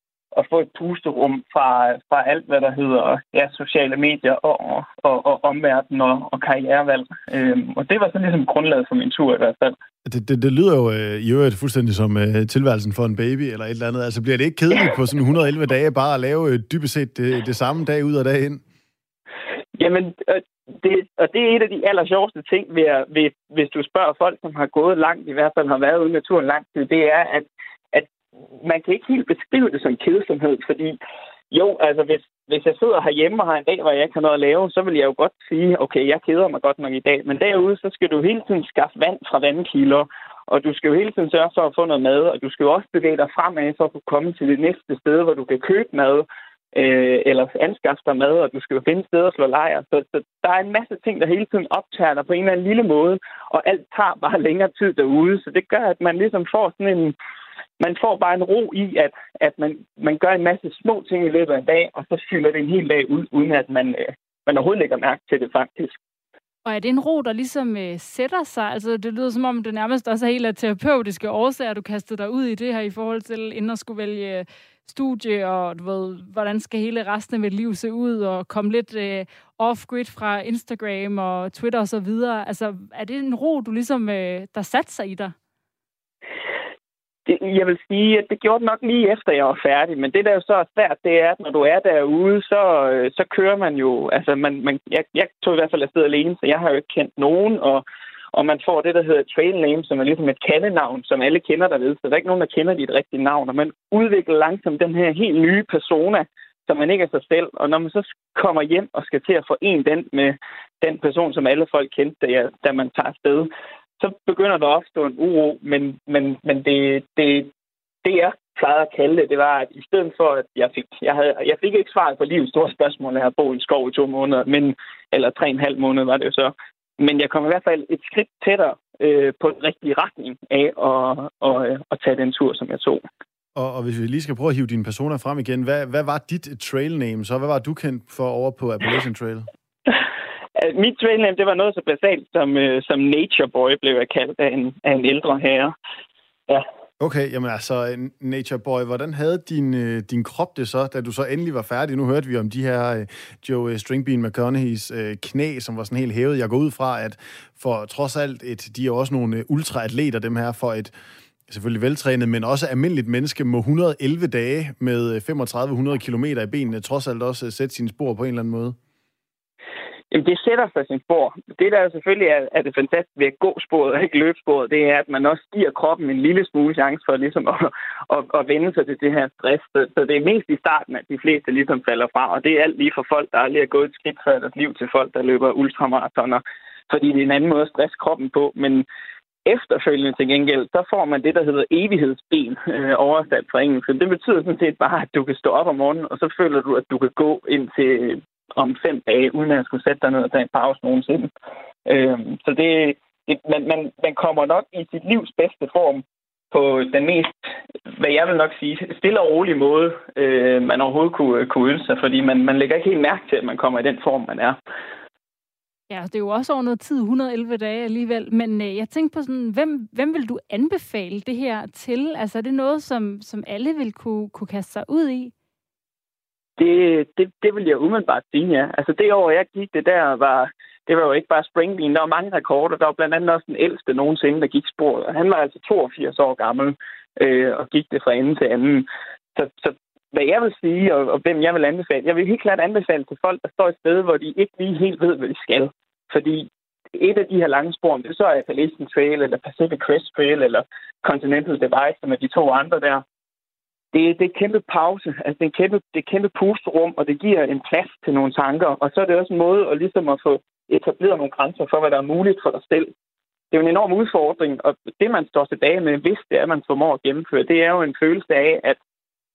at få et pusterum fra, fra alt, hvad der hedder ja, sociale medier og, og, og omverden og, og karrierevalg. Øhm, og det var så ligesom grundlaget for min tur i hvert fald. Det, det, det lyder jo øh, i øvrigt fuldstændig som øh, tilværelsen for en baby eller et eller andet. Altså bliver det ikke kedeligt på sådan 111 dage bare at lave øh, dybest set det, det samme dag ud og dag ind? Jamen, øh, det, og det er et af de aller sjoveste ting, ved, ved, hvis du spørger folk, som har gået langt, i hvert fald har været ude i naturen lang tid, det er, at, at man kan ikke helt beskrive det som kedsomhed, fordi jo, altså hvis, hvis jeg sidder herhjemme og har en dag, hvor jeg ikke har noget at lave, så vil jeg jo godt sige, okay, jeg keder mig godt nok i dag, men derude, så skal du hele tiden skaffe vand fra vandkilder, og du skal jo hele tiden sørge for at få noget mad, og du skal jo også bevæge dig fremad for at kunne komme til det næste sted, hvor du kan købe mad, øh, eller anskaffe dig mad, og du skal jo finde steder at slå lejr. Så, så der er en masse ting, der hele tiden optager dig på en eller anden lille måde, og alt tager bare længere tid derude. Så det gør, at man ligesom får sådan en... Man får bare en ro i, at, at man, man gør en masse små ting i løbet af en dag, og så fylder det en hel dag ud, uden at man, øh, man overhovedet lægger mærke til det faktisk. Og er det en ro, der ligesom øh, sætter sig? Altså, det lyder som om, det nærmest også er helt af terapeutiske årsager, du kastede dig ud i det her i forhold til, inden at skulle vælge studie, og du ved, hvordan skal hele resten af mit liv se ud, og komme lidt øh, off-grid fra Instagram og Twitter og så videre. Altså, er det en ro, du ligesom, øh, der satte sig i dig? Det, jeg vil sige, at det gjorde det nok lige efter, jeg var færdig. Men det, der jo så er svært, det er, at når du er derude, så, øh, så kører man jo... Altså, man, man, jeg, jeg tog i hvert fald afsted alene, så jeg har jo ikke kendt nogen, og og man får det, der hedder trail name, som er ligesom et kaldenavn, som alle kender derved. Så der er ikke nogen, der kender dit rigtige navn. Og man udvikler langsomt den her helt nye persona, som man ikke er sig selv. Og når man så kommer hjem og skal til at forene den med den person, som alle folk kendte, da, da man tager afsted, så begynder der at opstå en uro. Men, men, men det, det, det, jeg plejede at kalde det, det var, at i stedet for, at jeg fik, jeg, havde, jeg fik ikke svaret på livets store spørgsmål, jeg har boet i skov i to måneder, men, eller tre og en halv måned var det jo så. Men jeg kom i hvert fald et skridt tættere øh, på den rigtige retning af at, at, at, at tage den tur, som jeg tog. Og, og hvis vi lige skal prøve at hive dine personer frem igen, hvad, hvad var dit trail name så? Hvad var du kendt for over på Appalachian Trail? Mit trail name, det var noget så basalt som, øh, som Nature Boy, blev jeg kaldt af en, af en ældre herre. Ja. Okay, jamen altså, Nature Boy, hvordan havde din, øh, din krop det så, da du så endelig var færdig? Nu hørte vi om de her øh, Joe øh, Stringbean McConaughey's knæ, som var sådan helt hævet. Jeg går ud fra, at for trods alt, et, de er også nogle ultraatleter, dem her, for et selvfølgelig veltrænet, men også almindeligt menneske må 111 dage med 3500 km i benene, trods alt også sætte sine spor på en eller anden måde. Jamen, det sætter sig sin spor. Det, der selvfølgelig er, er det fantastiske ved at gå sporet og ikke løbe sporet, det er, at man også giver kroppen en lille smule chance for ligesom at, at, at vende sig til det her stress. Så, så det er mest i starten, at de fleste ligesom falder fra, og det er alt lige fra folk, der aldrig har gået et skridt før deres liv, til folk, der løber ultramaratoner, fordi det er en anden måde at stresse kroppen på. Men efterfølgende til gengæld, så får man det, der hedder evighedsben, øh, oversat fra engelsk. Det betyder sådan set bare, at du kan stå op om morgenen, og så føler du, at du kan gå ind til om fem dage, uden at jeg skulle sætte dig ned og tage en pause nogensinde. Øh, så det, det, man, man, man kommer nok i sit livs bedste form på den mest, hvad jeg vil nok sige, stille og rolig måde, øh, man overhovedet kunne, kunne ønske sig, fordi man, man lægger ikke helt mærke til, at man kommer i den form, man er. Ja, det er jo også over noget tid, 111 dage alligevel. Men øh, jeg tænkte på sådan, hvem, hvem vil du anbefale det her til? Altså er det noget, som, som alle vil kunne, kunne kaste sig ud i? Det, det, det vil jeg umiddelbart sige, ja. Altså det år, jeg gik det der, var, det var jo ikke bare springbean. Der var mange rekorder. Der var blandt andet også den ældste nogensinde, der gik sporet. Han var altså 82 år gammel øh, og gik det fra ende til anden. Så, så hvad jeg vil sige, og, og hvem jeg vil anbefale, jeg vil helt klart anbefale til folk, der står et sted, hvor de ikke lige helt ved, hvad de skal. Fordi et af de her lange spor, det så er Appalachian Trail, eller Pacific Crest Trail, eller Continental Divide, som er de to andre der, det, det er kæmpe pause, altså det er, en kæmpe, det er kæmpe pusterum, og det giver en plads til nogle tanker. Og så er det også en måde at, ligesom at få etableret nogle grænser for, hvad der er muligt for dig selv. Det er jo en enorm udfordring, og det man står tilbage med, hvis det er, man formår at gennemføre, det er jo en følelse af, at